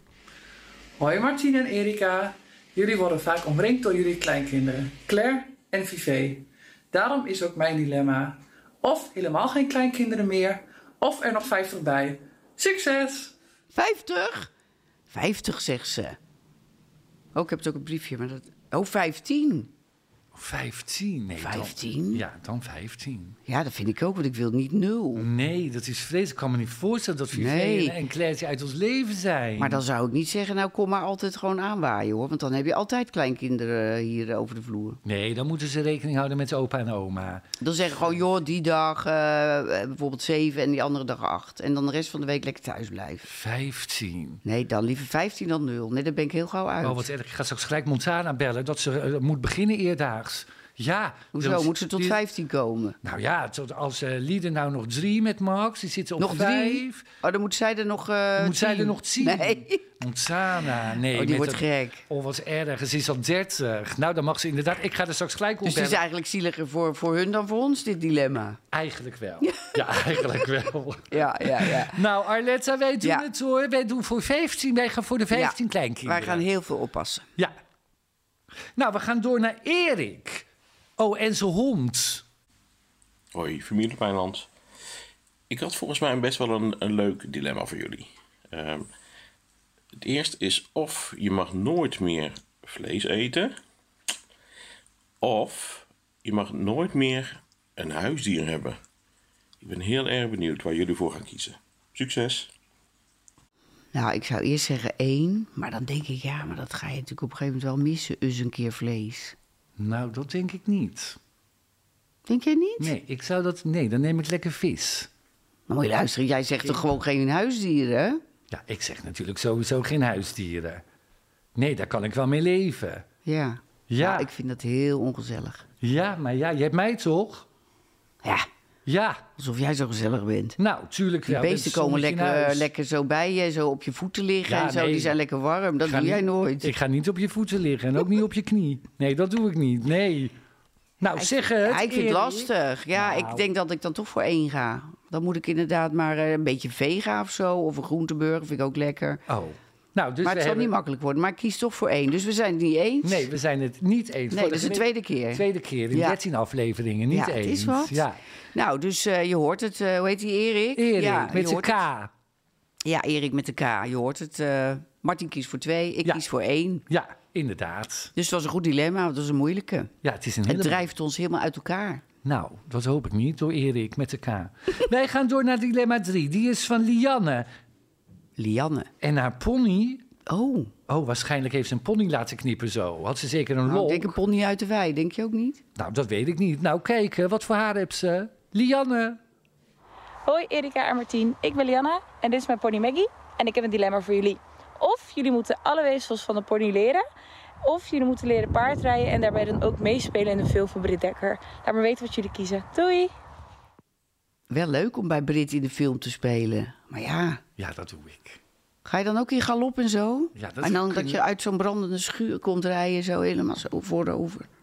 Hoi Martien en Erika. Jullie worden vaak omringd door jullie kleinkinderen, Claire en Vivé. Daarom is ook mijn dilemma. Of helemaal geen kleinkinderen meer, of er nog 50 bij. Succes! 50? 50 zegt ze. Oh, ik heb het ook een briefje, maar dat... Oh, 15. 15. Nee, dan- 15? ja, dan 15. Ja, dat vind ik ook, want ik wil niet nul. Nee, dat is vreselijk. Ik kan me niet voorstellen dat Vivienne Nee. en Claire uit ons leven zijn. Maar dan zou ik niet zeggen, nou kom maar altijd gewoon aanwaaien hoor. Want dan heb je altijd kleinkinderen eh, hier over de vloer. Nee, dan moeten ze rekening houden met opa en oma. Dan zeggen gewoon, joh, die dag eh, bijvoorbeeld 7 en die andere dag 8. En dan de rest van de week lekker thuis blijven. 15. Nee, dan liever 15 dan 0. Nee, daar ben ik heel gauw uit. Oh, wat erg. Ik ga straks gelijk Montana bellen dat ze eh, moet beginnen eerdaags. Ja. Hoezo? dat- Moet ze tot die- 15 komen? Nou ja, tot als eh Lieden nou nog drie met Max, die zitten op Nog drie? vijf. Oh, dan moet zij er nog. eh, Moet zij er tien. nog zien? Nee. Montana, nee. Oh, die met wordt dat- gek. Oh, wat erg. Ze is al 30. Nou, dan mag ze inderdaad. Ik ga er straks gelijk op Dus het is bellen. eigenlijk zieliger voor, voor hun dan voor ons, dit dilemma. Eigenlijk wel. Ja, eigenlijk wel. Ja, ja, ja. Nou, Arletta, wij doen Ja. het hoor. Wij doen voor 15. Wij gaan voor de 15 Ja, kleinkinderen. Wij gaan heel veel oppassen. Ja. Nou, we gaan door naar Erik. Oh, en zijn hond. Hoi, familie Pijnland. Ik had volgens mij best wel een, een leuk dilemma voor jullie. Ehm, het eerste is of je mag nooit meer vlees eten, of je mag nooit meer een huisdier hebben. Ik ben heel erg benieuwd waar jullie voor gaan kiezen. Succes! Nou, ik zou eerst zeggen één, maar dan denk ik, ja, maar dat ga je natuurlijk op een gegeven moment wel missen, eens een keer vlees. Nou, dat denk ik niet. Denk jij niet? Nee, ik zou dat. Nee, dan neem ik lekker vis. Dan moet je luisteren, jij zegt toch gewoon geen huisdieren? Ja, ik zeg natuurlijk sowieso geen huisdieren. Nee, daar kan ik wel mee leven. Ja. Ja. Nou, ik vind dat heel ongezellig. Ja, maar ja, je hebt mij toch? Ja, Ja, alsof jij zo gezellig bent. nou, tuurlijk Die wel. Met beesten het komen zonnetje in lekker, eh, huis. lekker zo bij je, zo op je voeten liggen Ja, en zo. nee. Die zijn lekker warm. Dat Ik ga doe jij niet- nooit. Ik ga niet op je voeten liggen en ook niet op je knie. Nee, dat doe ik niet. Nee. Nou, zeg het. Ja, ik vind het Erik. lastig. Ja, Nou. ik denk dat ik dan toch voor één ga. Dan moet ik inderdaad maar eh, een beetje vega of zo. Of een groenteburger vind ik ook lekker. Oh. Nou, dus maar we het zal hebben... niet makkelijk worden. Maar ik kies toch voor één. Dus we zijn het niet eens. Nee, we zijn het niet eens. Nee, Voor dat is de geme- tweede keer. Tweede keer in Ja. 13 afleveringen, niet ja, eens. het is wat. Ja. Nou, dus eh, je hoort het. eh, hoe heet die, Erik? Erik, ja, je met zijn hoort- K. Ja, Erik met de K. Je hoort het. eh, Martin kiest voor twee, ik Ja. kies voor één. Ja, inderdaad. Dus het was een goed dilemma, want het was een moeilijke. Ja, het is een Het hele... drijft ons helemaal uit elkaar. Nou, dat hoop ik niet, door Erik met de K. Wij gaan door naar dilemma 3. Die is van Lianne. Lianne. En haar pony... Oh, Oh, waarschijnlijk heeft ze een pony laten knippen zo. Had ze zeker een nou, ik lol? denk een pony uit de wei, denk je ook niet? Nou, dat weet ik niet. Nou, kijken, wat voor haar heb ze? Lianne. Hoi Erika en Martien, ik ben Lianna en dit is mijn pony Maggie. En ik heb een dilemma voor jullie. Of jullie moeten alle weefsels van de pony leren, of jullie moeten leren paardrijden en daarbij dan ook meespelen in de film van Britt Dekker. Laat me weten wat jullie kiezen. Doei! Wel leuk om bij Brit in de film te spelen. Maar ja, Ja, dat doe ik. ga je dan ook in galop en zo? Ja, dat en dan kun dat je- je uit zo'n brandende schuur komt rijden, zo helemaal zo voorover.